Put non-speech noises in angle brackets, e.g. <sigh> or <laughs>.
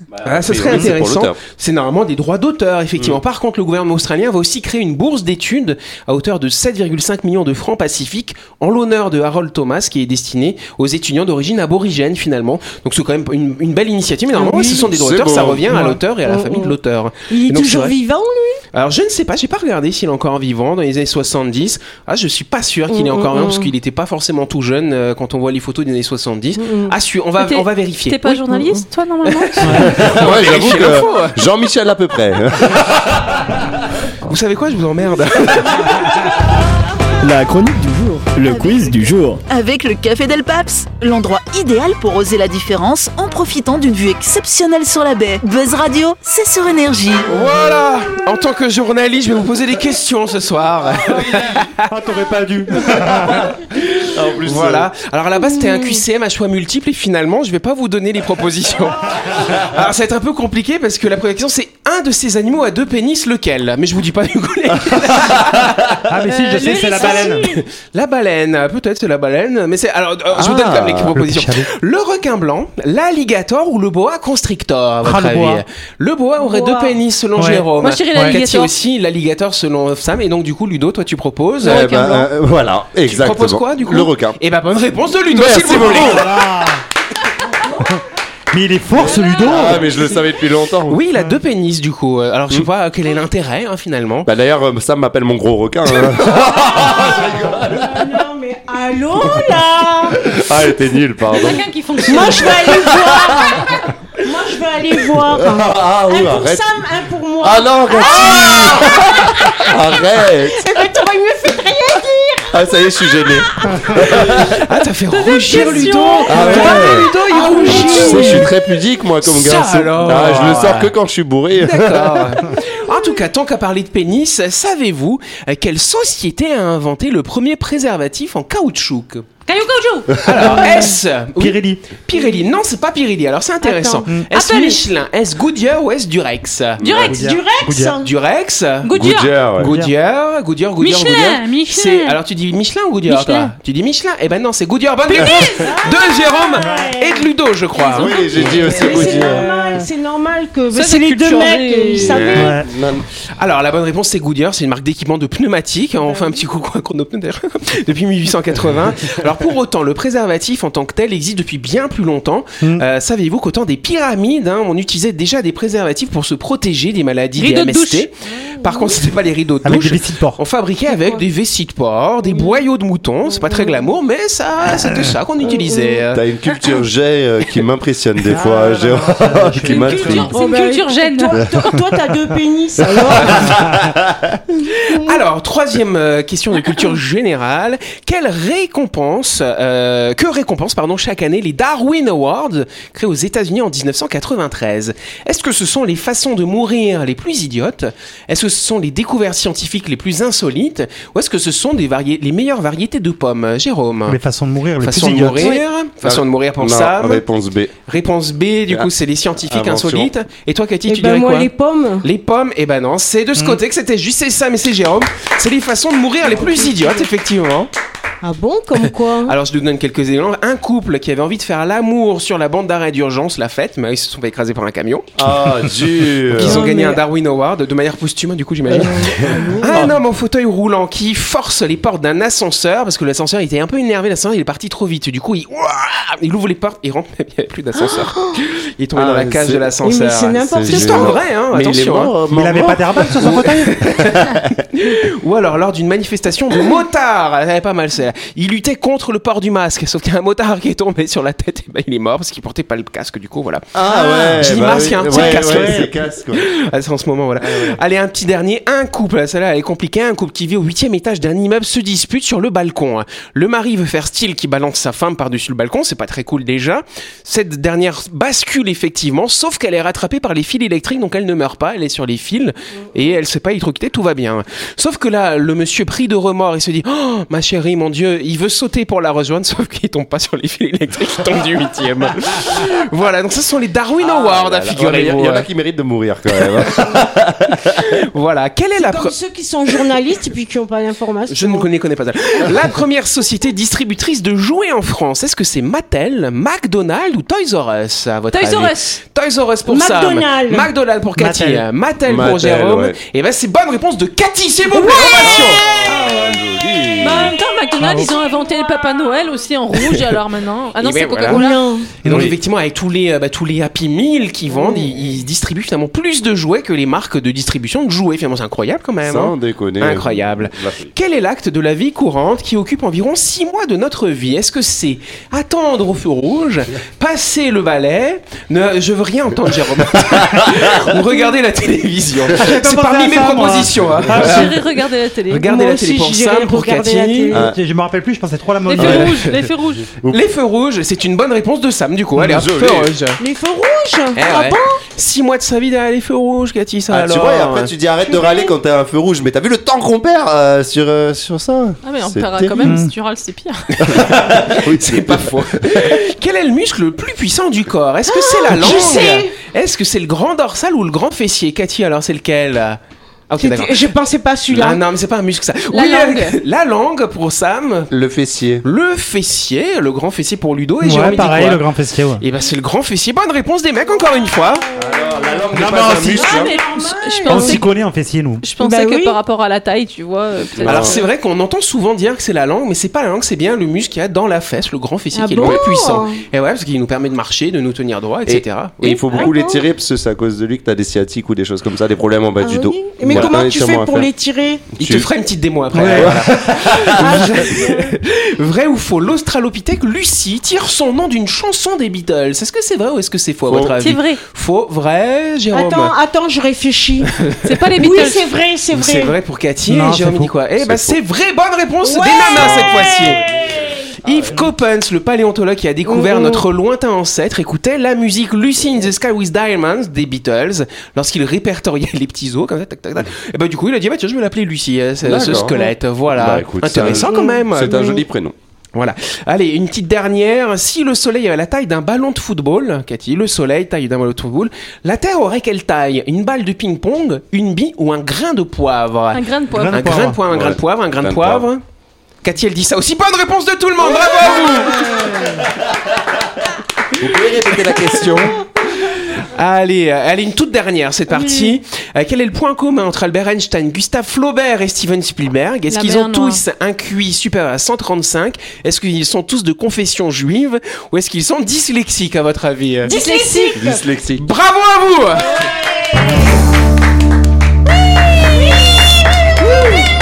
Ah, ça Oui, serait oui, c'est pour Mm. intéressant. l'auteur. C'est normalement des droits d'auteur, effectivement. Par contre, le gouvernement australien va aussi créer une bourse d'études à hauteur de 7,5 millions de francs pacifiques en l'honneur de Harold Thomas, qui est destiné aux étudiants d'origine aborigène, finalement. Donc, c'est quand même une, une belle initiative. Mais normalement, Ah oui, ce sont des droits c'est d'auteur, ça bon. revient à Ouais. l'auteur et à la Oh, famille de oh. l'auteur. Il Et est donc, toujours c'est vrai- vivant, lui Alors, je ne sais pas, j'ai pas regardé s'il est encore vivant dans les années 70. Ah, je suis pas sûr qu'il est Mm, encore mm, vivant mm. parce qu'il n'était pas forcément tout jeune euh, quand on voit les photos des années 70. Mm, mm. Ah, su- on va, T'es- on va T'es vérifier. pas journaliste, toi, <laughs> normalement Ouais, j'avoue Vérifier l'info, ouais. que Jean-Michel à peu près. Vous savez quoi, je vous emmerde. <laughs> La chronique du jour. Le quiz du jour. Avec le Café Del Paps, l'endroit idéal pour oser la différence en profitant d'une vue exceptionnelle sur la baie. Buzz Radio, c'est sur énergie. voilà. En tant que journaliste, je vais vous poser des questions ce soir. Ah, t'aurais pas dû. <laughs> En plus, euh, Voilà. Alors à la base, c'était Mm. un QCM à choix multiple et finalement, je vais pas vous donner les <laughs> propositions. Alors ça va être un peu compliqué parce que la première question, c'est un de ces animaux à deux pénis, lequel Mais je vous dis pas du coup. les- <laughs> Ah, mais si, Euh, Euh, je sais, c'est la baleine. <laughs> La baleine, peut-être c'est la baleine, mais c'est alors euh, je vous Ah, donne quand même les propositions. petit chalet. Le, requin blanc, l'alligator ou le boa constrictor à votre Ah, le avis boa. Le boa aurait Boa. deux pénis selon Ouais. Jérôme. Moi, je dirais l'alligator. Cathy aussi l'alligator selon Sam et donc du coup Ludo, toi tu proposes <laughs> Eh Euh, ben, euh, voilà, tu exactement. proposes quoi du coup Le requin. Et ben bonne réponse de Ludo Merci s'il vous plaît. Oh beaucoup. Voilà. mais il est fort, ce Ludo. Ah, bah, mais je le savais depuis longtemps. Oui, il a deux pénis du coup. Euh, Mm. Alors je sais pas euh, quel est l'intérêt hein, <laughs> finalement. Bah d'ailleurs, euh, Sam m'appelle mon gros requin. hein. Non, mais allons là ah, elle était nulle, pardon. Quelqu'un qui fonctionne. Moi, je vais aller voir Moi, je vais aller voir Ah Un oui, pour arrête. Sam, un pour moi Ah non, Cathy Arrête Eh ben, t'aurais mieux fait de rien dire Ah, ça y est, je suis gêné. Ah, t'as fait rougir question. Ludo Ah ouais. Bravo, Ludo, il rougit Tu sais, je suis très pudique, moi, comme Ça garçon. alors. Ah, je le sors que quand je suis bourré. D'accord. En tout cas, tant qu'à parler de pénis, savez-vous euh, quelle société a inventé le premier préservatif en caoutchouc Caillou Caoutchouc Alors, S. oui, Pirelli. Pirelli. Non, c'est pas Pirelli. Alors, c'est intéressant. Attends. Est-ce Apple. Michelin Est-ce Goodyear ou est-ce Durex Durex Goodyear. Goodyear. Durex Durex Goodyear Goodyear, ouais. Goodyear, Goodyear, Goodyear. Michelin C'est, Michelin alors tu dis Michelin ou Goodyear Michelin. toi Tu dis Michelin Eh ben non, c'est Goodyear. Bonne réponse de Jérôme et de Ludo, je crois. hein. Oui, j'ai dit aussi Mais C'est Goodyear. normal, c'est normal que. Ça, C'est c'est les deux culturel. mecs, ils savaient. Ouais. Alors la bonne réponse c'est Goodyear, c'est une marque d'équipement de pneumatiques. On fait un petit coucou à Chronopneu d'ailleurs <laughs> depuis 1880. Alors pour autant, le préservatif en tant que tel existe depuis bien plus longtemps. Mm. Euh, Savez-vous qu'au temps des pyramides, hein, on utilisait déjà des préservatifs pour se protéger des maladies Rideaux de des douche. MST. Par contre, c'était pas les rideaux de Avec des douche. vestiges de porc. On fabriquait avec des vessies de porc, des boyaux de mouton, c'est pas très glamour, mais ça, c'était ça qu'on utilisait. T'as une culture jet euh, qui m'impressionne des fois, Jérôme. <laughs> qui Une m'intrigue. Oh, culture- C'est bah, une culture gêne. Toi, toi- toi, t'as <laughs> deux pénis. Alors, Mmh. Alors, troisième euh, question de <laughs> culture générale. Quelle récompense, euh, que récompense, pardon, chaque année les Darwin Awards créés aux États-Unis en 1993 Est-ce que ce sont les façons de mourir les plus idiotes Est-ce que ce sont les découvertes scientifiques les plus insolites Ou est-ce que ce sont des varié- les meilleures variétés de pommes Euh, Jérôme Les façons de mourir, euh, les Façon plus de idiotes. mourir, façon de mourir pour Non, Sam. réponse B. Réponse B, du Ah. coup, c'est les scientifiques Invention. insolites. Et toi, Cathy, eh tu ben, dirais moi, quoi les pommes. les pommes, et ben non, c'est de ce côté que c'était juste, c'est ça, mais c'est Jérôme. C'est les façons de mourir les plus idiotes, effectivement. Ah bon, comme quoi <laughs> Alors je vous donne quelques éléments. Un couple qui avait envie de faire l'amour sur la bande d'arrêt d'urgence l'a fête, mais ils se sont fait écraser par un camion. Ah, dur. Ils ont Non, gagné mais- un Darwin Award de manière posthume, du coup, j'imagine. Un homme en fauteuil roulant qui force les portes d'un ascenseur parce que l'ascenseur était un peu énervé, l'ascenseur il est parti trop vite. Du coup, il, Ouah il ouvre les portes, il rentre, <laughs> mais il n'y avait plus d'ascenseur. Il est tombé Ah, dans la mais cage c'est- de Oui, l'ascenseur. Ah, mais c'est n'importe c'est C'est une quoi. histoire vraie, hein, Mais il est attention. hein. mort, Il mort, avait mort. pas d'airbag sur son fauteuil Ou alors lors d'une manifestation de motards, elle avait pas mal celle Il luttait contre le port du masque, sauf qu'il y a un motard qui est tombé sur la tête, et ben il est mort parce qu'il portait pas le casque, du coup voilà. Ah ouais. J'ai dit masque, oui. hein, c'est ouais, casque. ouais, c'est casque. ouais. Ah, c'est en ce moment voilà. Allez un petit dernier, un couple, celle-là elle est compliquée, un couple qui vit au huitième étage d'un immeuble se dispute sur le balcon. Le mari veut faire style qui balance sa femme par-dessus le balcon, c'est pas très cool déjà. Cette dernière bascule effectivement, sauf qu'elle est rattrapée par les fils électriques, donc elle ne meurt pas, elle est sur les fils et elle s'est pas électrocutée, tout va bien. Sauf que là, le monsieur pris de remords, il se dit Oh, ma chérie, mon Dieu, il veut sauter pour la rejoindre, sauf qu'il tombe pas sur les fils électriques, il tombe du huitième. voilà, donc ce sont les Darwin Awards à Voilà. Ouais, mais Il y, figurez-vous. il y en a qui méritent de mourir quand même. <laughs> hein. Voilà, quelle est la Comme pre- ceux qui sont journalistes et puis qui n'ont pas d'informations. Je ne connais, connais pas ça. La première société distributrice de jouets en France, est-ce que c'est Mattel, McDonald's ou Toys R Us à votre Toys R avis Us Toys R Us pour McDonald's. Sam, McDonald's pour Cathy, Mattel, Mattel. pour Mattel, Jérôme. ouais. Et ben c'est bonne réponse de Cathy, s'il vous plaît. ovation. Ah, Bah, en même temps, McDonald's, ils ont inventé le Papa Noël aussi en rouge, alors maintenant. Ah non, Eh c'est ben, voilà. Coca-Cola. Et donc Oui. effectivement avec tous les euh, bah, tous les Happy Meal qui vendent, ils, ils distribuent finalement plus de jouets que les marques de distribution de jouets. Finalement c'est incroyable quand même. hein. Sans déconner. Incroyable. euh, La- Quel est l'acte de la vie courante qui occupe environ 6 mois de notre vie Est-ce que c'est attendre au feu rouge, passer le balai, ne, je veux rien entendre Jérôme, ou regarder la télévision C'est pensé à parmi mes ça, moi. propositions. hein. J'irai regarder la télé. Regardez la aussi, télé pour j'irais Sam, pour regarder la Cathy. télé. Ah. Je me rappelle plus, je pensais trop à la Les mode. feux rouges, les feux rouges. Les feux rouges, c'est une bonne réponse de Sam du coup. Allez, hop, Joli. feu rouge. Les feux rouges Eh Ah ouais. bon Six mois de sa vie derrière les feux rouges, Cathy, ça Ah, alors. tu vois, et après tu dis arrête de râler quand t'as un feu rouge, mais t'as vu le temps qu'on perd euh, sur, euh, sur ça Ah, mais on C'est perd quand terrible. même, si tu râles, c'est pire. <laughs> Oui, c'est pas faux. Quel est le muscle le plus puissant du corps Est-ce que c'est la langue Est-ce que c'est le grand dorsal ou le grand fessier Cathy, alors c'est lequel Ah, ok, d'accord. C'était- Je pensais pas à Ah celui-là. non, mais c'est pas un muscle ça. La oui, langue. <laughs> La, la langue pour Sam, Le fessier. le fessier, le grand fessier pour Ludo et Jérôme. Ouais, pareil, le grand fessier. ouais. Et bah c'est le grand fessier. Bonne réponse des mecs encore une fois. Alors, la langue n'est Non, pas mais un aussi- muscle, Ah, hein. mais je On pensais, s'y connaît en fessier, nous. je pensais Bah que oui. par rapport à la taille, tu vois. euh, peut-être- Alors c'est vrai qu'on entend souvent dire que c'est la langue, mais c'est pas la langue, c'est bien le muscle qu'il y a dans la fesse, le grand fessier Ah qui est bon le plus puissant. Et ouais, parce qu'il nous permet de marcher, de nous tenir droit, etc. Et il faut beaucoup l'étirer parce que c'est à cause de lui que t'as des sciatiques ou des choses comme ça, des problèmes en bas Ah du oui. dos. Mais voilà, Comment un tu étirement fais à pour faire. les tirer Il Tu- te fera une petite démo après. <laughs> Vrai- vrai ou faux, l'australopithèque Lucie tire son nom d'une chanson des Beatles. Est-ce que c'est vrai ou est-ce que c'est faux à Faux. votre avis C'est vrai, Faux, vrai, Jérôme Attends, attends, je réfléchis. c'est pas les oui, Beatles. c'est vrai, c'est vrai. C'est vrai pour Cathy Non, et Jérôme c'est dit faux. quoi Eh ben C'est c'est vrai, bonne réponse des nanas cette fois-ci. Ah, Yves Coppens, le paléontologue qui a découvert Oh. notre lointain ancêtre, écoutait la musique Lucy in the Sky with Diamonds des Beatles lorsqu'il répertoriait les petits os comme ça, tac, tac, tac. Et ben du coup il a dit bah tiens je vais l'appeler Lucy, euh, ce, ce D'accord. squelette, voilà. Bah, écoute, c'est Intéressant un- quand même. C'est un joli prénom. Voilà. Allez, une petite dernière. Si le Soleil avait la taille d'un ballon de football, Cathy, le Soleil taille d'un ballon de football, la Terre aurait quelle taille Une balle de ping-pong, une bille ou un grain de poivre Un grain de poivre. un grain de poivre, un grain de poivre, un grain de Ouais. poivre. Cathy, elle dit ça aussi. Bonne réponse de tout le monde. Bravo à vous. Vous pouvez répéter la question Allez, euh, allez, une toute dernière cette partie. Euh, quel est le point commun entre Albert Einstein, Gustave Flaubert et Steven Spielberg Est-ce La qu'ils ont Bernois. tous un QI supérieur à 135 Est-ce qu'ils sont tous de confession juive Ou est-ce qu'ils sont dyslexiques à votre avis <laughs> Dyslexique. Dyslexique. Bravo à vous